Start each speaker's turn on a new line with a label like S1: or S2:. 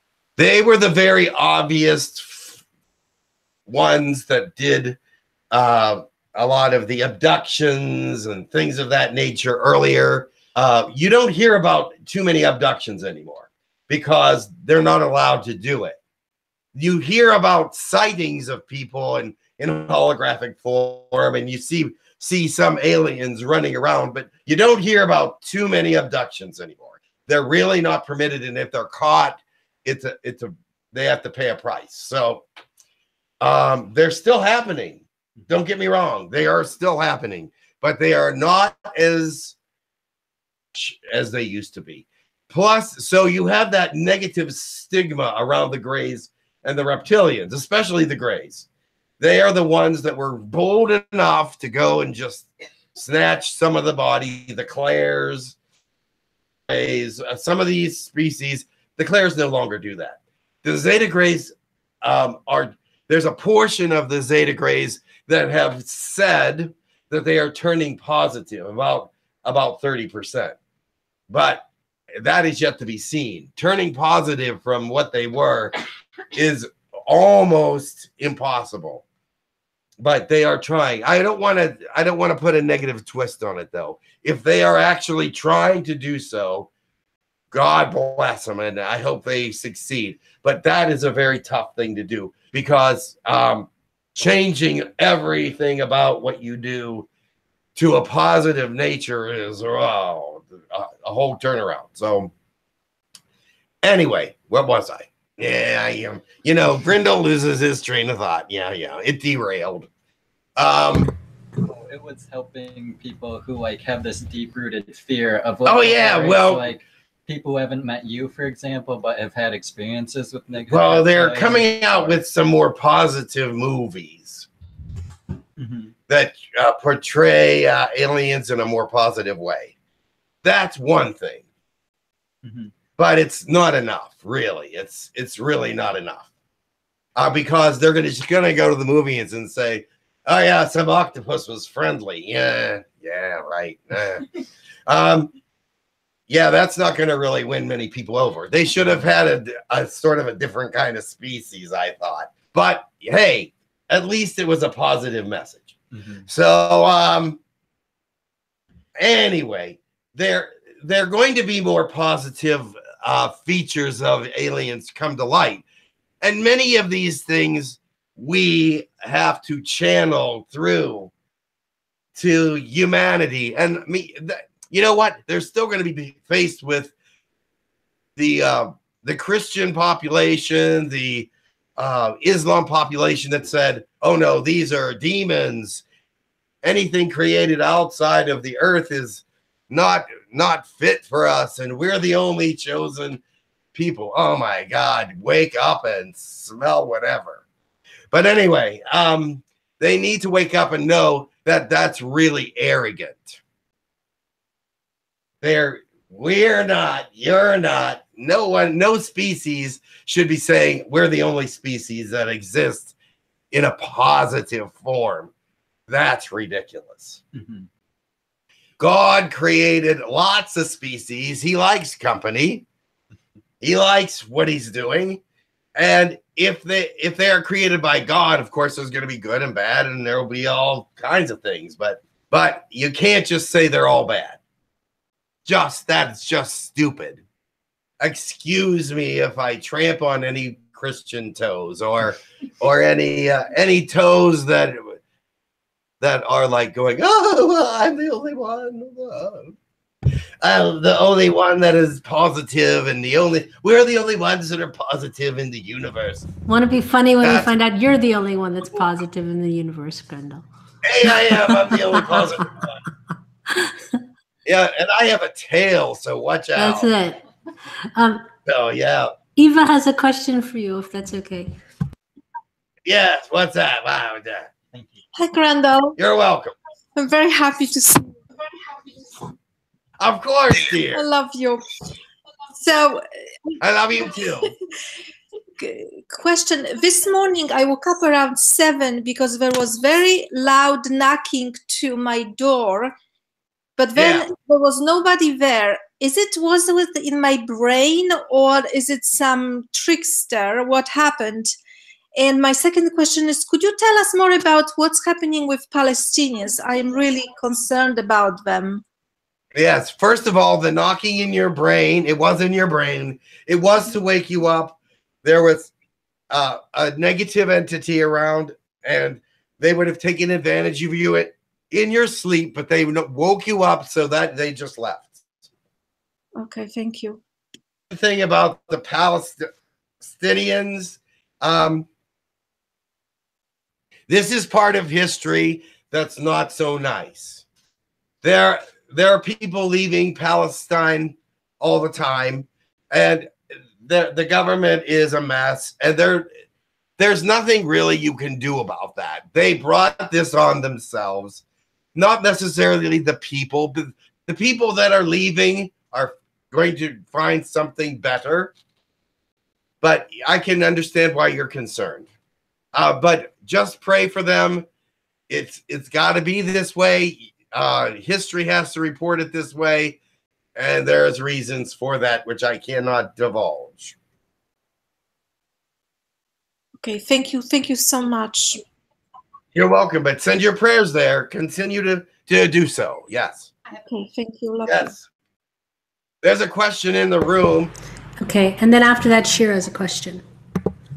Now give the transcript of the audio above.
S1: they were the very obvious ones that did uh, a lot of the abductions and things of that nature earlier. Uh, you don't hear about too many abductions anymore because they're not allowed to do it. You hear about sightings of people in, in holographic form, and you see see some aliens running around, but you don't hear about too many abductions anymore. They're really not permitted, and if they're caught, it's a it's a they have to pay a price. So um they're still happening. Don't get me wrong, they are still happening, but they are not as as they used to be. Plus, so you have that negative stigma around the grays and the reptilians, especially the grays. They are the ones that were bold enough to go and just snatch some of the body, the clairs, uh, some of these species the Clares no longer do that. The Zeta Grays um, are there's a portion of the Zeta Grays that have said that they are turning positive, about about 30%. But that is yet to be seen. Turning positive from what they were is almost impossible. But they are trying. I don't want to I don't want to put a negative twist on it though. If they are actually trying to do so, God bless them, and I hope they succeed. But that is a very tough thing to do because um, changing everything about what you do to a positive nature is oh, a, whole turnaround. So, anyway, what was I? Yeah, I am. You know, Grindal loses his train of thought. Yeah, yeah, it derailed. Um,
S2: it was helping people who like have this deep rooted fear of like,
S1: Oh, yeah, well-
S2: like people who haven't met you, for example, but have had experiences with negative.
S1: well, they're coming out with some more positive movies.
S2: Mhm.
S1: that uh, portray uh, aliens in a more positive way. That's one thing,
S2: Mhm.
S1: but it's not enough. Really, it's it's really not enough. uh, because they're gonna just gonna go to the movies and say, "Oh yeah, some octopus was friendly." Yeah, yeah, right. um, yeah, that's not gonna really win many people over. They should have had a, a sort of a different kind of species, I thought. But hey, at least it was a positive message. So um anyway, there they're going to be more positive uh features of aliens come to light. And many of these things we have to channel through to humanity. And me you know what? They're still going to be faced with the uh the Christian population, the uh, Islam population that said, "Oh no, these are demons. Anything created outside of the earth is not not fit for us, and we're the only chosen people." Oh my God, wake up and smell whatever. But anyway, um, they need to wake up and know that that's really arrogant. They're we're not, you're not, no one, no species should be saying we're the only species that exists in a positive form. That's ridiculous. God created lots of species. He likes company. He likes what he's doing. And if they if they are created by God, of course there's going to be good and bad and there will be all kinds of things, but but you can't just say they're all bad. Just that's just stupid excuse me if I tramp on any Christian toes or or any uh, any toes that that are like going, oh, I'm the only one. Uh, the only one that is positive, and the only we're the only ones that are positive in the universe.
S3: Want to be funny when we find out you're the only one that's positive in the universe, Grindal.
S1: Hey, I am. I'm the only positive one. Yeah, and I have a tail, so watch out.
S3: That's it. Um,
S1: Oh yeah,
S3: Eva has a question for you, if that's okay.
S1: yes. What's that? Wow, that. Thank you.
S4: Hi, Grindal.
S1: You're welcome.
S4: I'm very happy to see you.
S1: Of course, dear.
S4: I love you. So,
S1: I love you too.
S4: question this morning i woke up around 7 because there was very loud knocking to my door but then
S1: Yeah.
S4: there was nobody there is it was it in my brain or is it some trickster what happened and my second question is could you tell us more about what's happening with palestinians i am really concerned about them
S1: Yes. First of all, the knocking in your brain, it was in your brain. It was to wake you up. There was uh, a negative entity around, and they would have taken advantage of you at, in your sleep, but they woke you up so that they just left.
S4: okay thank you
S1: The thing about the Palestinians, um, this is part of history that's not so nice. There, there are people leaving Palestine all the time, and the the government is a mess, and there there's nothing really you can do about that. They brought this on themselves, not necessarily the people, but the people that are leaving are going to find something better. But I can understand why you're concerned. Uh, but just pray for them. It's it's got to be this way. Uh, history has to report it this way, and there's reasons for that which I cannot divulge.
S4: okay thank you thank you so much
S1: You're welcome, but send your prayers there. Continue to to do so. Yes,
S4: okay thank you love you.
S1: yes. There's a question in the room.
S3: Okay, and then after that, Shira has a question.